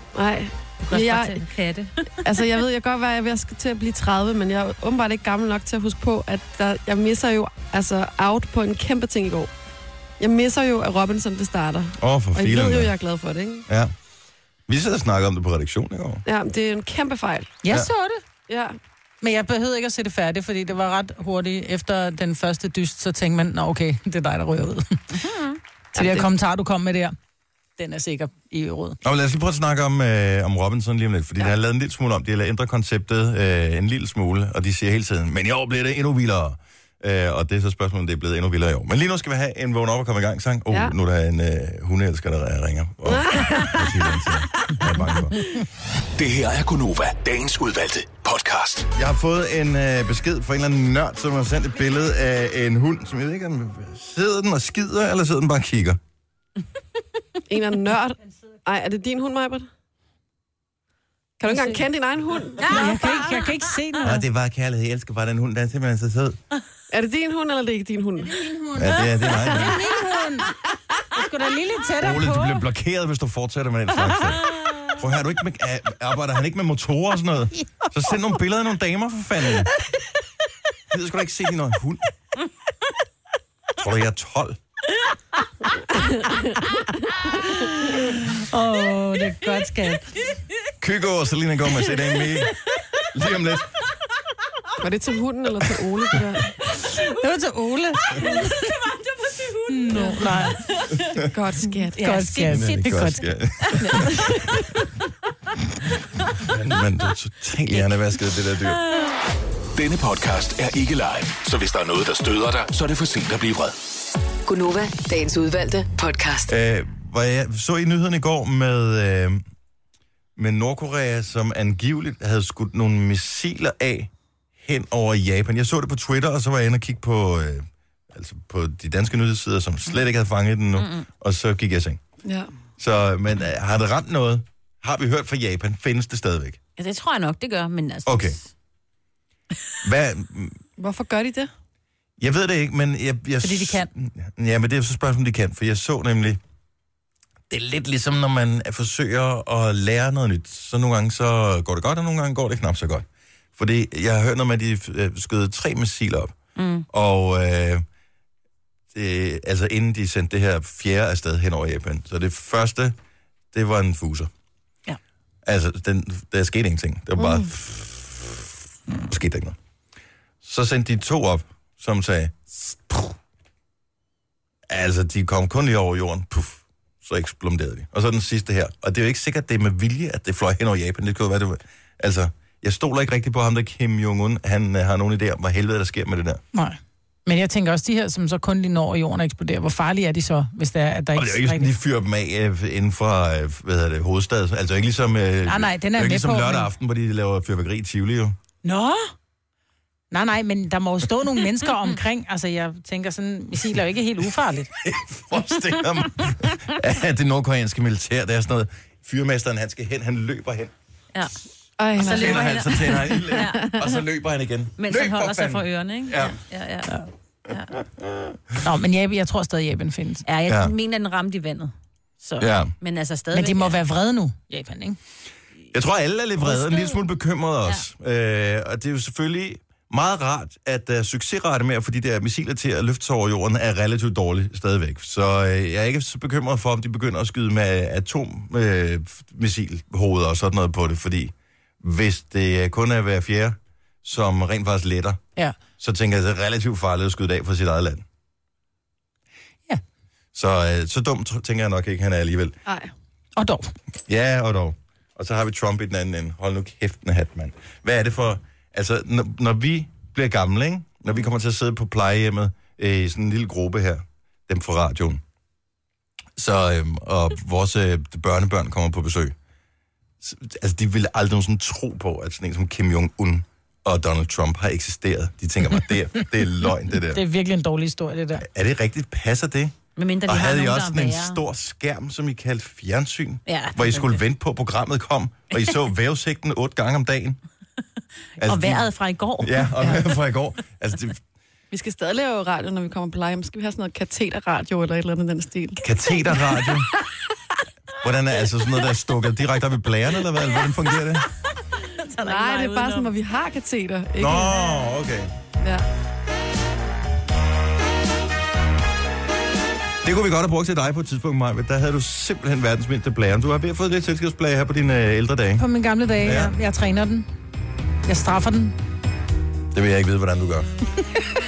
Nej. Du kan også bare tage Jeg, en katte. altså, jeg ved jeg godt, hvad jeg, jeg skal til at blive 30, men jeg er åbenbart ikke gammel nok til at huske på, at der, jeg misser jo altså out på en kæmpe ting i går. Jeg misser jo, at Robinson det starter. Åh, oh, for Og jeg filen. ved jo, jeg da. er glad for det, ikke? Ja. Vi sidder og snakker om det på redaktion i går. Ja, men det er en kæmpe fejl. Jeg Ja. ja. så det. Ja. Men jeg behøvede ikke at se det færdigt, fordi det var ret hurtigt. Efter den Mhm. første dyst, så tænkte man, Nå, okay, det er dig, der ryger ud. Til det Jamen, her det- kommentar, du kom med der. Den er sikker i råd. Nå, men lad os lige prøve at snakke om, øh, om Robinson lige om lidt, fordi ja. Ja. de har lavet en lille smule om. De har lavet- ændret konceptet øh, en lille smule, og de siger hele tiden, men i år bliver det endnu vildere. Øh, og det er så spørgsmålet, om det er blevet endnu vildere i år. Men lige nu skal vi have en vågn op og komme i gang sang. Oh, ja. Ja. nu er der en øh, hundeelsker, der ringer. Og, og siger, hvad han siger. jeg er bange for. Det her er Gunova, dagens udvalgte podcast. Jeg har fået en øh, besked fra en eller anden nørd, som har sendt et billede af en hund, som jeg ved ikke, om sidder den og skider, eller sidder den bare og kigger? En eller anden nørd. Ej, er det din hund, Majbert? Kan du ikke engang kende din egen hund? Men jeg kan ikke, jeg kan ikke se noget. Ah, det er bare kærlighed. Jeg elsker bare den hund, den er simpelthen så sød. Er det din hund, eller er det ikke din hund? Ja, det er, det er meget. Min hund. Jeg skulle da lige lidt tættere Ole, du på. bliver blokeret, hvis du fortsætter med den slags ting. Prøv at høre, er du ikke med, er- arbejder han ikke med motorer og sådan noget? Så send nogle billeder af nogle damer, for fanden. Jeg gider sgu da ikke se din hund. Tror du, jeg er 12? Åh, oh, det er godt, skat. Kygo og Selena Gomez, et af mig. Lige om lidt. Var det til hunden, eller til Ole? Det der? Det var til Ole. det var til hunden. Nå, nej. Godt skat. Ja, godt, øh, skat. Det er godt, skat. Men, men du er totalt hjernevasket, det der dyr. Denne podcast er ikke live, så hvis der er noget, der støder dig, så er det for sent at blive vred. Gunova, dagens udvalgte podcast. Øh, hvor jeg så i nyhederne i går med, øh, med Nordkorea, som angiveligt havde skudt nogle missiler af hen over Japan. Jeg så det på Twitter, og så var jeg inde og kigge på, øh, altså på de danske nyhedssider, som slet ikke havde fanget den nu, Mm-mm. og så gik jeg i seng. Ja. Så, men øh, har det ramt noget? Har vi hørt fra Japan? Findes det stadigvæk? Ja, Altså, det tror jeg nok, det gør, men altså... Okay. Hvad, Hvorfor gør de det? Jeg ved det ikke, men jeg... jeg Fordi de kan. Ja, men det er så spørgsmålet, om de kan, for jeg så nemlig... Det er lidt ligesom, når man øh, forsøger at lære noget nyt. Så nogle gange så går det godt, og nogle gange går det knap så godt. Fordi jeg har hørt noget med, at de øh, skød tre missiler op. Mm. Og øh, det, altså inden de sendte det her fjerde afsted hen over Japan. Så det første, det var en fuser. Ja. Altså, den, der skete ingenting. Det var bare... Mm. skete der ikke noget. Så sendte de to op, som sagde... "Puh." Altså, de kom kun lige over jorden. Puff. Så eksploderede de. Og så den sidste her. Og det er jo ikke sikkert, det er med vilje, at det fløj hen over Japan. Det kunne jo være, det var... Altså, jeg stoler ikke rigtig på ham, der Kim Jong-un. Han øh, har nogen idé om, hvad helvede der sker med det der. Nej. Men jeg tænker også, de her, som så kun lige når jorden og eksploderer, hvor farlige er de så, hvis der er, at der Og ikke, det er jo ikke sådan, de rigtig- fyrer dem af øh, inden for, øh, hvad hedder det, hovedstaden. Altså ikke ligesom, øh, Nej, nej, den det er er ikke jeg med ligesom på. lørdag men- aften, fordi de laver fyrværkeri i Tivoli jo. Nå! Nej, nej, men der må jo stå nogle mennesker omkring. Altså, jeg tænker sådan, missiler er jo ikke helt ufarligt. Forestiller mig, at det nordkoreanske militær, det er sådan noget, fyrmesteren, han skal hen, han løber hen. Ja. Ej, Og så nej. Tænder løber han, han, så tænder han ilden, og så løber han igen. mens Løb han for holder sig fanden. fra ørerne, ikke? Ja. ja, ja. Nå, men jeg, jeg tror stadig, Japan findes. ja jeg Ja. ja. mener, den ramte i vandet. Så. Ja. Men altså stadigvæk... Men de må ja. være vrede nu, Japan, ikke? Jeg tror, alle er lidt vrede, og en lille smule bekymrede også. Øh, og det er jo selvfølgelig meget rart, at uh, succesrate med at få de der missiler til at løfte sig over jorden er relativt dårlig stadigvæk. Så øh, jeg er ikke så bekymret for, om de begynder at skyde med atommissilhoveder og sådan noget på det, fordi hvis det kun er hver fjerde, som rent faktisk letter, Ja. så tænker jeg, at det er relativt farligt at skyde det af for sit eget land. Ja. Så, øh, så dumt tr- tænker jeg nok ikke, han er alligevel. Ej. Og dog. Ja, og dog. Og så har vi Trump i den anden ende. Hold nu kæft, en hat, mand. Hvad er det for... Altså, når, når vi bliver gamle, ikke? Når vi kommer til at sidde på plejehjemmet øh, i sådan en lille gruppe her, dem fra radioen, så, øhm, og vores øh, børnebørn kommer på besøg. Så, altså, de ville aldrig nogensinde tro på, at sådan en som Kim Jong-un og Donald Trump har eksisteret. De tænker bare, det er, det er løgn, det der. Det er virkelig en dårlig historie, det der. Er det rigtigt? Passer det? Men mindre, de Og har havde I nogen, også der sådan er en værre. stor skærm, som I kaldte fjernsyn, Ja, hvor I det skulle er vente på, at programmet kom, og I så vævesigten otte gange om dagen. Altså, Og vejret fra i går. De, ja, og vejret fra i går. Altså, det, Vi skal stadig lave radio, når vi kommer på live. Skal vi have sådan noget kateterradio eller et eller andet i den stil? kateterradio. Hvordan er altså sådan noget, der er stukket direkte op i blæren, eller hvad? Eller Hvordan fungerer det? Så er der Nej, ikke det er bare meget sådan, hvor udenom. vi har kateter. Ikke? Nå, okay. Ja. Det kunne vi godt have brugt til dig på et tidspunkt, Maja. Der havde du simpelthen verdens mindste blæren. Du har ved at få lidt selskabsblære her på dine øh, ældre dage. På mine gamle dage, Ja. ja. jeg, jeg træner den. Jeg straffer den. Det vil jeg ikke vide, hvordan du gør.